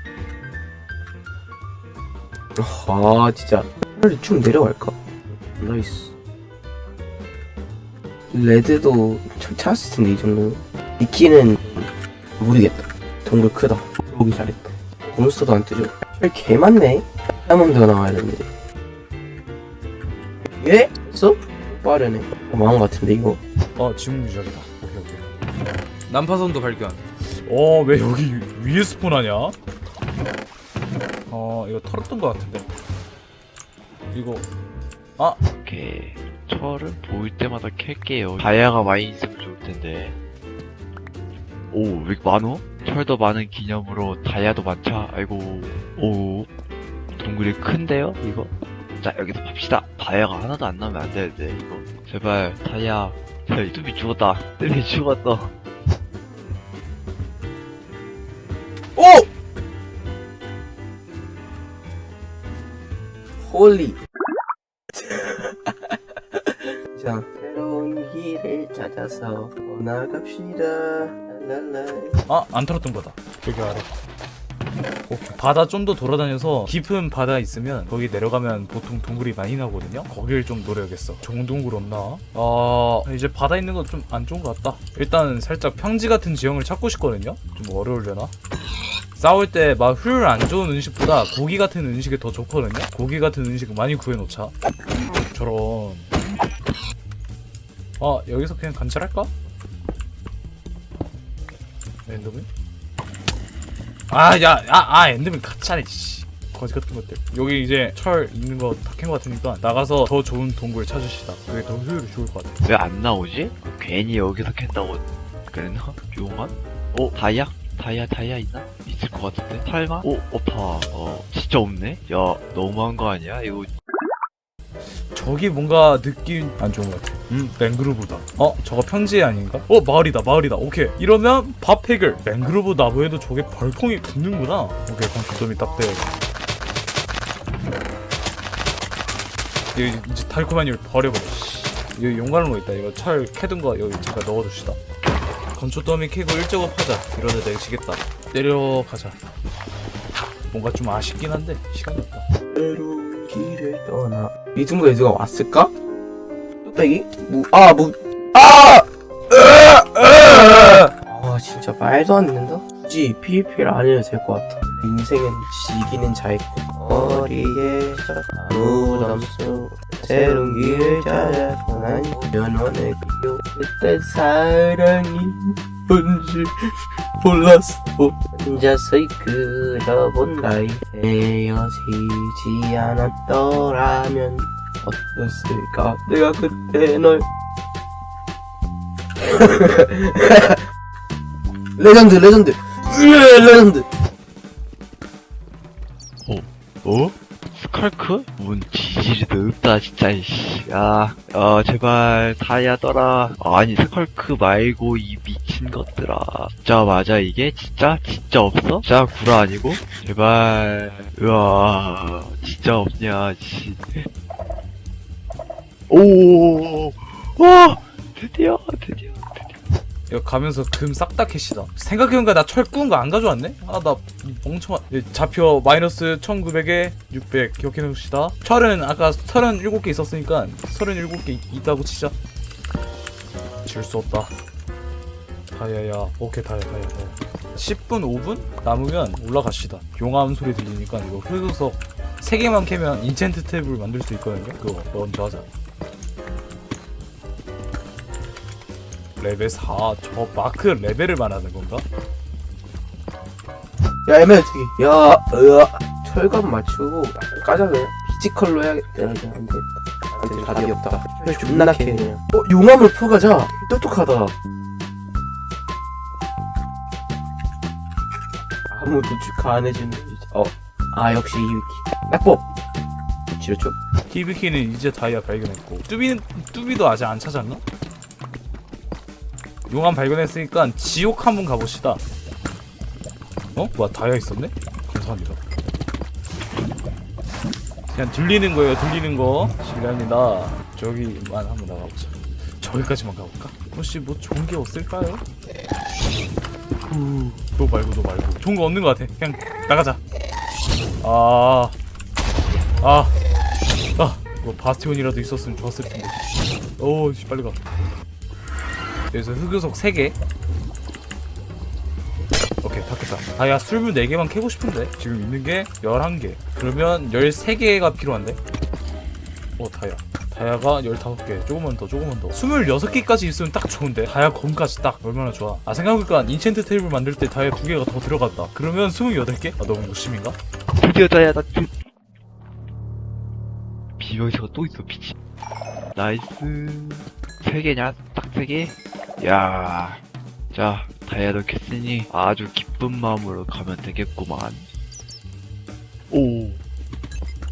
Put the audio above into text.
아, 진짜. 차라리 쭉 내려갈까? 나이스. 레드도 참 찾았을 텐데, 이 정도는. 미키는 모르겠다. 동굴 크다. 보기 잘했다. 몬스터도 안 뜨죠? 개 많네? 다이아몬드가 나와야 되는데. 예? 있어? 빠르네. 어, 망한 것 같은데, 이거. 어, 지금 유적이다. 오케이, 오케이. 난파선도 발견. 어, 왜 여기 위에 스폰하냐? 어, 이거 털었던 것 같은데. 이거 오케이. 철은 보일 때마다 캘게요. 다이아가 많이 있으면 좋을 텐데. 오, 왜 이렇게 많어? 철도 많은 기념으로 다이아도 많자. 아이고, 오. 동굴이 큰데요, 이거? 자, 여기서 팝시다. 다이아가 하나도 안 나오면 안 되는데, 이거. 제발, 다이아. 야, 이 뚜비 죽었다. 뚜비 죽었다. 오! 홀리 자 새로운 길을 찾아서 나갑시다 랄랄라 아, 안 털었던 거다. 여기 아래. 바다 좀 더 돌아다녀서 깊은 바다 있으면 거기 내려가면 보통 동굴이 많이 나오거든요. 거길 좀 노려야겠어. 좋은 동굴 없나? 아 이제 바다 있는 건 좀 안 좋은 것 같다. 일단 살짝 평지 같은 지형을 찾고 싶거든요. 좀 어려울려나? 싸울 때 막 효율 안 좋은 음식보다 고기 같은 음식이 더 좋거든요. 고기 같은 음식 많이 구해놓자. 저런. 아 여기서 그냥 관찰할까? 엔더맨? 아, 야, 아, 아, 엔더맨 가짜네, 씨. 거지 같은 것들. 여기 이제 철 있는 거 다 캔 거 같으니까 나가서 더 좋은 동굴 찾으시다. 그게 더 효율이 좋을 것 같아. 왜 안 나오지? 괜히 여기서 캔다고 그랬나? 용한? 오 다이아? 다이아 다이아 있나? 있을 것 같은데? 설마? 오 오파 어 진짜 없네? 야 너무한 거 아니야? 이거 저기 뭔가 느낌 안 좋은 것 같아. 음, 맹그루브다. 어, 저거 평지 아닌가? 어, 마을이다, 마을이다. 오케이. 이러면 밥 해결. 맹그루브 나무에도 저게 벌통이 붙는구나. 오케이, 그럼 주점이 딱 돼. 이거 이제 달콤한 일 버려버려. 씨. 여기 용광로 있다. 이거 철 캐둔 거 여기 잠깐 넣어둡시다. 건초 더미 캐고 일적업 하자. 이러다 내가 지겠다. 내려가자. 뭔가 좀 아쉽긴 한데 시간이 없다 새로운 길을 떠나 믿음과 예수가 왔을까? 뚝배기? 무.. 아! 무.. 아! 아 진짜 말도 안 된다? 굳이 PVP를 안 해도 될 것 같아 인생은 지기는 어리에서 아무도 없어 새로운 길을 찾아 떠난 연원의 비교 그때 사랑이 뭔지 몰랐어 혼자서 이끌어본 나이 헤어지지 않았더라면 어땠을까 내가 그때 널 레전드 레전드 으, 레전드 어? 스컬크? 뭔 지질이도 없다 진짜 이씨 야, 야 제발 다이아 떠라 아니 스컬크 말고 이 미친 것들아 진짜 맞아 이게? 진짜? 진짜 없어? 진짜 구라 아니고? 제발 으아 진짜 없냐 씨 오, 와 드디어 드디어 여기 가면서 금 싹 다 캐시다 생각해보니까 나철 구운 거안 가져왔네? 아 나 멍청한 예, 좌표 마이너스 1900에 600 기억해 놓읍시다 철은 아까 37개 있었으니까 37개 있다고 치자 질 수 없다 다야야 오케이 다야 다야 다야 10분 5분 남으면 올라갑시다 용암 소리 들리니까 이거 흑요석 3개만 캐면 인챈트 탭을 만들 수 있거든요 그거 먼저 하자 레벨 4. 저 마크 레벨을 말하는 건가? 야 애매해 저기. 야 으아. 철감 맞추고 까자 그냥 피지컬로 해야겠다. 안 되겠다 나한테 답이 없다. 철 존나 캐 그냥. 어 용암을 퍼가자. 똑똑하다. 아무도 축하 안 해주는 어아 역시 이 위키. 낙법. 지렸죠. 히비키는 이제 다이아 발견했고. 뚜비는 뚜비도 아직 안 찾았나? 용암 발견했으니까 지옥 한번 가봅시다. 어? 와 다이아 있었네? 감사합니다. 그냥 들리는 거예요, 들리는 거. 실례합니다. 저기만 한번 나가보자. 저기까지만 가볼까? 혹시 뭐 좋은 게 없을까요? 후, 너 말고 너 말고 좋은 거 없는 거 같아. 그냥 나가자. 아, 아. 아, 뭐 바스티온이라도 있었으면 좋았을 텐데. 오, 씨, 빨리 가. 여기서 흑요석 3개. 오케이, 다 깼다. 다이아 술물 4개만 캐고 싶은데. 지금 있는 게 11개. 그러면 13개가 필요한데? 오, 다이아. 다이아가 15개. 조금만 더, 조금만 더. 26개까지 있으면 딱 좋은데. 다이아 검까지 딱 얼마나 좋아. 아, 생각해보니까 인챈트 테이블 만들 때 다이아 2개가 더 들어갔다. 그러면 28개? 아, 너무 욕심인가? 드디어 다이아 나 드... 비명이가 또 있어 미치 나이스. 세 개냐? 딱 세 개? 야. 자 다이아도 캤으니 아주 기쁜 마음으로 가면 되겠구만. 오.